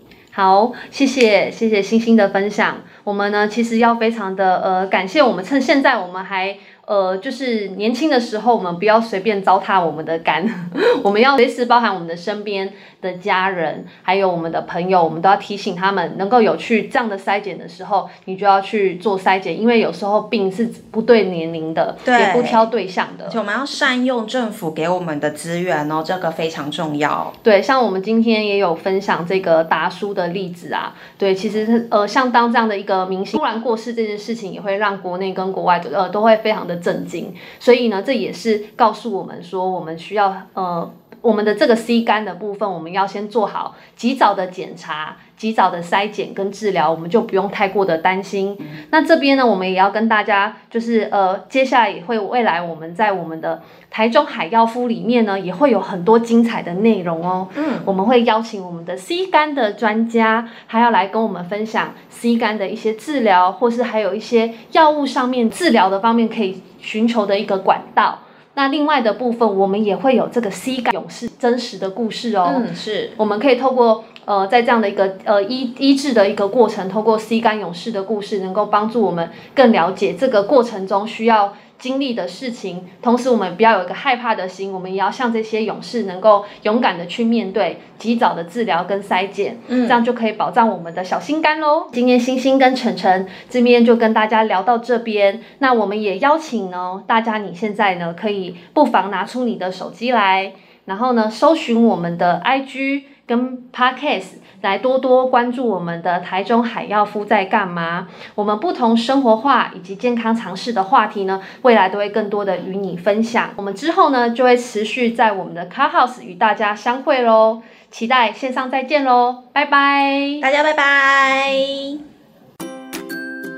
好，谢谢谢谢星星的分享。我们呢，其实要非常的呃感谢我们，趁现在我们还。呃，就是年轻的时候，我们不要随便糟蹋我们的肝，我们要随时包含我们的身边的家人，还有我们的朋友，我们都要提醒他们，能够有去这样的筛检的时候，你就要去做筛检，因为有时候病是不对年龄的，对，也不挑对象的，就我们要善用政府给我们的资源哦，这个非常重要。对，像我们今天也有分享这个达叔的例子啊，对，其实呃，像当这样的一个明星突然过世这件事情，也会让国内跟国外的呃都会非常的。震惊，所以呢，这也是告诉我们说，我们需要呃，我们的这个 C 肝的部分，我们要先做好及早的检查、及早的筛检跟治疗，我们就不用太过的担心。嗯、那这边呢，我们也要跟大家，就是呃，接下来也会未来我们在我们的台中海药夫里面呢，也会有很多精彩的内容哦。嗯，我们会邀请我们的 C 肝的专家，还要来跟我们分享 C 肝的一些治疗，或是还有一些药物上面治疗的方面可以寻求的一个管道。那另外的部分，我们也会有这个 C 感勇士真实的故事哦。嗯，是，我们可以透过呃，在这样的一个呃医医治的一个过程，透过 C 感勇士的故事，能够帮助我们更了解这个过程中需要。经历的事情，同时我们不要有一个害怕的心，我们也要像这些勇士，能够勇敢的去面对，及早的治疗跟筛检，嗯，这样就可以保障我们的小心肝喽。今天星星跟晨晨这边就跟大家聊到这边，那我们也邀请呢大家，你现在呢可以不妨拿出你的手机来。然后呢，搜寻我们的 IG 跟 Podcast，来多多关注我们的台中海药夫在干嘛。我们不同生活化以及健康常识的话题呢，未来都会更多的与你分享。我们之后呢，就会持续在我们的 Car House 与大家相会喽。期待线上再见喽，拜拜，大家拜拜。